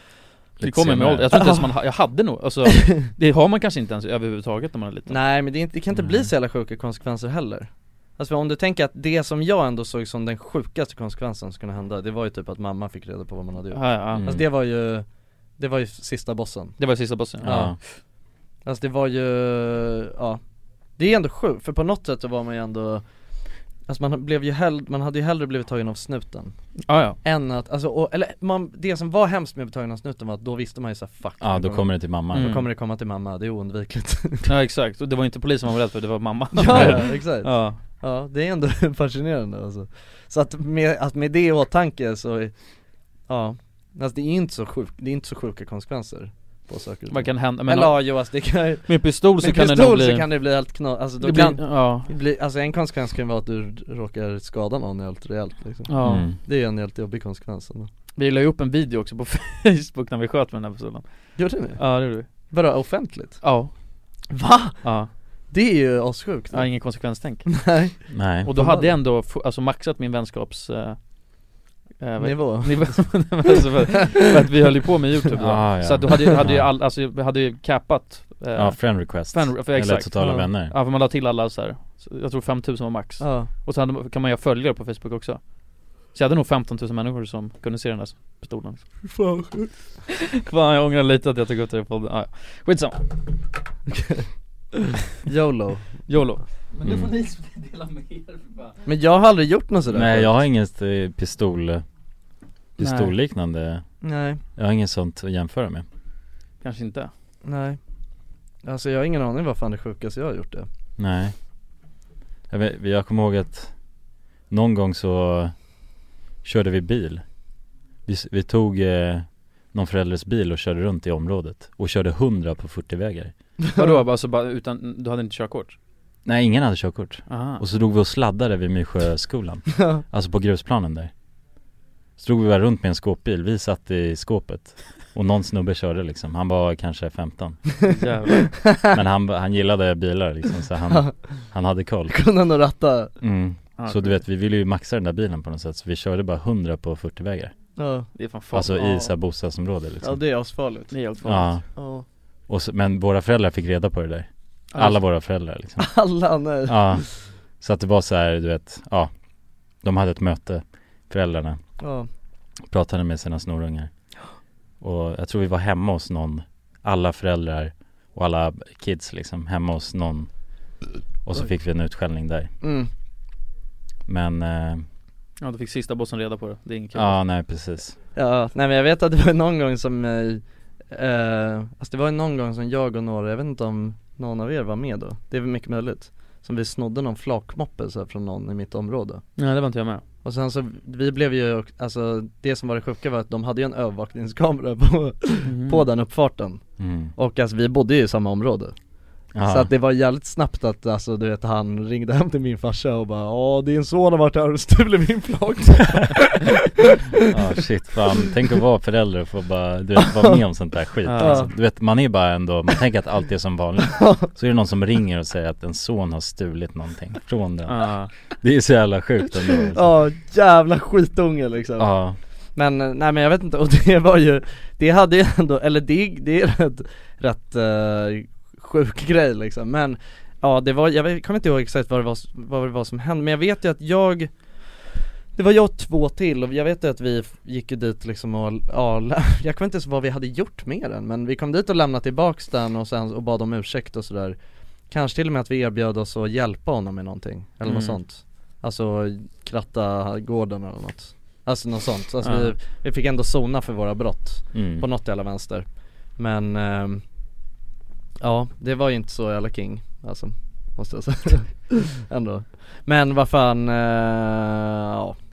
Det kommer med ålder, jag tror inte ens man, ha- jag hade nog, alltså Det har man kanske inte ens överhuvudtaget när man är liten Nej men det, är inte, det kan inte bli så jävla sjuka konsekvenser heller Alltså om du tänker att det som jag ändå såg som den sjukaste konsekvensen som kunde hända Det var ju typ att mamma fick reda på vad man hade gjort Ja, ja. Alltså Mm. det var ju, det var ju sista bossen Det var sista bossen, Ja, Alltså det var ju, ja Det är ändå sjukt, för på något sätt så var man ju ändå Alltså man blev ju hell, man hade ju hellre blivit tagen av snuten Ja, ja. Än att, alltså, och, eller man, det som var hemskt med att bli tagen av snuten var att då visste man ju såhär fuck Ja, då kommer det till mamma. Då Mm. kommer det komma till mamma, det är oundvikligt Ja exakt, och det var inte polisen man var rädd för, det var mamma Ja, ja exakt. Ja. Ja. det är ändå fascinerande alltså. Så att med, att med det i åtanke så, är- ja, alltså det är inte så sjukt, det är inte så sjuka konsekvenser på saker och ting. Vad kan hända? Men- Eller ja, jo, alltså det kan ju Med pistol så med kan det pistol nog så bli- kan det bli helt knas, alltså då Det blir- kan, ja. det blir, alltså en konsekvens kan vara att du råkar skada någon helt rejält liksom. Ja. Mm. Det är ju en helt jobbig konsekvens ändå. Vi la ju upp en video också på Facebook när vi sköt med den här pistolen Gjorde ni? Ja det gjorde vi Vadå, offentligt? Ja Va? Ja Det är ju assjukt Ja, ingen konsekvenstänk Nej Nej. Och då hade jag ändå f- alltså, maxat min vänskaps eh, eh, vad- Nivå. nivå alltså för, för att vi höll ju på med youtube då Ah, ja. Så att då hade, ju- hade ju Ja. all, alltså vi hade ju capat eh, Ja, friend request. friend, för, Eller exakt. totala ja. vänner. Ja för man la till alla så här. Så jag tror 5000 var max Ja. Och så hade, man- kan man göra följare på facebook också Så jag hade nog 15 000 människor som kunde se den där pistolen Fan Fan jag ångrar lite att jag tog upp det i podden, ah, ja. skitsamma YOLO YOLO Men nu får Mm. ni dela med er Men jag har aldrig gjort något sådär Nej förut. jag har ingen st- pistol eh, Pistolliknande Nej. Jag har inget sånt att jämföra med. Kanske inte Nej Alltså jag har ingen aning vad fan det sjukaste jag har gjort det Nej Jag, vet, jag kommer ihåg att någon gång så körde vi bil Vi, s- vi tog eh, någon förälders bil och körde runt i området och körde 100 på 40-vägar Vadå? Alltså bara utan, du hade inte körkort? Nej ingen hade körkort Aha. Och så drog vi och sladdade vid Mysjöskolan Alltså på grusplanen där Så drog vi bara runt med en skåpbil, vi satt i skåpet Och någon snubbe körde liksom, han var kanske 15 Jävlar. Men han, han gillade bilar liksom så han, han hade koll Kunde han nog ratta mm. Ja, Så du vet, vi ville ju maxa den där bilen på något sätt Så vi körde bara 100 på 40-vägar Ja. Det är fan farligt. Alltså i Ja. såhär bostadsområde liksom Ja det är asfarligt Det är helt Ja, Ja. och så, men våra föräldrar fick reda på det där Ja. Alla våra föräldrar liksom Alltså. Alla, nej. Ja, så att det var så här, du vet, ja De hade ett möte, föräldrarna Ja. Pratade med sina snorungar Och jag tror vi var hemma hos någon Alla föräldrar och alla kids liksom, hemma hos någon Och så Oj. fick vi en utskällning där Mm. Men, eh, Ja då fick sista bossen reda på det, det är inget kul ja nej precis Ja, nej men jag vet att det var någon gång som, eh, eh, alltså det var ju någon gång som jag och några, jag vet inte om någon av er var med då, det är väl mycket möjligt Som vi snodde någon flakmoppe så här, från någon i mitt område Nej det var inte jag med Och sen så, vi blev ju, alltså det som var det sjuka var att de hade ju en övervakningskamera på, på den uppfarten Mm. Och alltså vi bodde ju i samma område Ja. Så att det var jävligt snabbt att alltså du vet han ringde hem till min farsa och bara Ja din son har varit här och stulit min flakmoppe Ja shit fan, tänk att vara förälder och få bara, du vet, vara med om sånt där skit Ja. alltså. Du vet man är bara ändå, man tänker att allt är som vanligt Så är det någon som ringer och säger att en son har stulit någonting från den Ja. Det är så jävla sjukt ändå alltså. Ja, jävla skitunge liksom Ja. Men eh, nej men jag vet inte, och det var ju Det hade ju ändå, eller det, det är rätt, rätt eh, sjuk grej liksom men Ja det var, jag vet- kommer inte ihåg exakt vad det var, s- vad det var som hände men jag vet ju att jag det var jag och två till och jag vet ju att vi f- gick ju dit liksom och, ja, lä- jag kommer inte ens ihåg vad vi hade gjort med den men vi kom dit och lämnade tillbaks den och sen och bad om ursäkt och sådär Kanske till och med att vi erbjöd oss att hjälpa honom med någonting eller något Mm. sånt Alltså kratta gården eller något Alltså något sånt, alltså Ja. vi, vi fick ändå sona för våra brott Mm. på något jävla vänster Men ehm, Ja, det var ju inte så jävla king alltså, måste jag säga Ändå Men vad fan, eh, ja